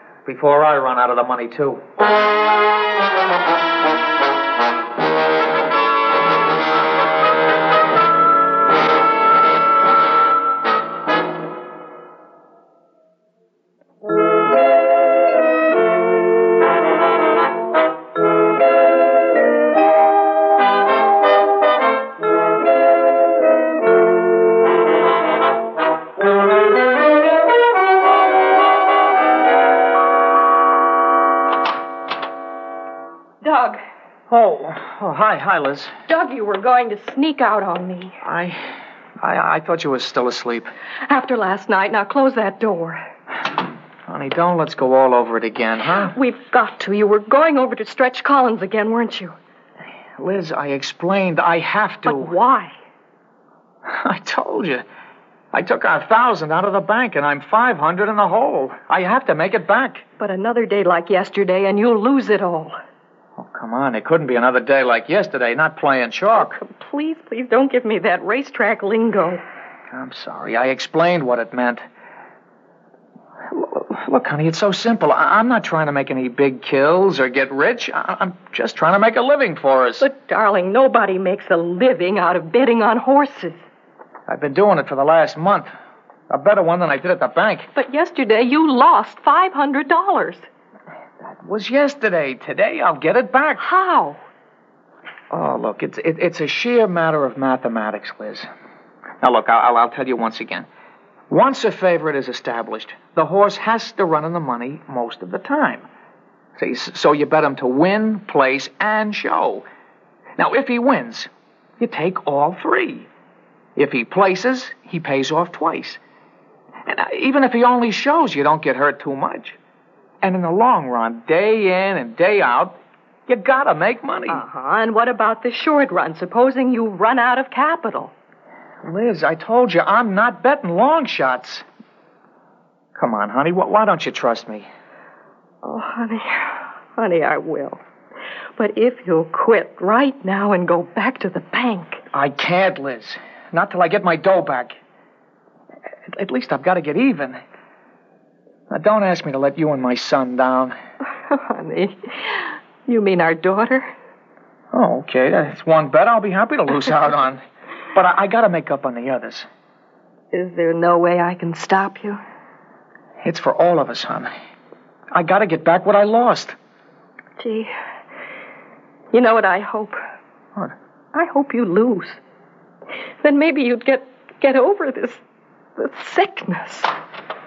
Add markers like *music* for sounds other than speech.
Before I run out of the money, too. Doug, Oh, oh hi, hi, Liz. Doug, you were going to sneak out on me I, I, I thought you were still asleep. after last night. Now close that door. Honey, don't let's go all over it again, huh? We've got to. You were going over to Stretch Collins again, weren't you? Liz, I explained I have to. But why? *laughs* I told you. I took our thousand out of the bank, and I'm 500 in the hole. I have to make it back. But another day like yesterday, and you'll lose it all. Oh, come on. It couldn't be another day like yesterday, not playing chalk. Please, please don't give me that racetrack lingo. I'm sorry. I explained what it meant. L- Look, honey, it's so simple. I- I'm not trying to make any big kills or get rich. I- I'm just trying to make a living for us. But, darling, nobody makes a living out of betting on horses. I've been doing it for the last month. A better one than I did at the bank. But yesterday you lost $500. It was yesterday. Today I'll get it back. How? Oh, look, it's it, it's a sheer matter of mathematics, Liz. Now, look, I'll, I'll, I'll tell you once again. Once a favorite is established, the horse has to run in the money most of the time. See, s- so you bet him to win, place, and show. Now, if he wins, you take all three. If he places, he pays off twice. And uh, even if he only shows, you don't get hurt too much. And in the long run, day in and day out, you gotta make money. Uh huh. And what about the short run? Supposing you run out of capital. Liz, I told you I'm not betting long shots. Come on, honey. Wh- why don't you trust me? Oh, honey, honey, I will. But if you'll quit right now and go back to the bank. I can't, Liz. Not till I get my dough back. At, at least I've got to get even. Now, don't ask me to let you and my son down. honey, you mean our daughter? Oh, okay. That's one bet I'll be happy to lose out on. But I, I got to make up on the others. Is there no way I can stop you? It's for all of us, hon. I got to get back what I lost. Gee, you know what I hope? What? I hope you lose. Then maybe you'd get get over this this sickness.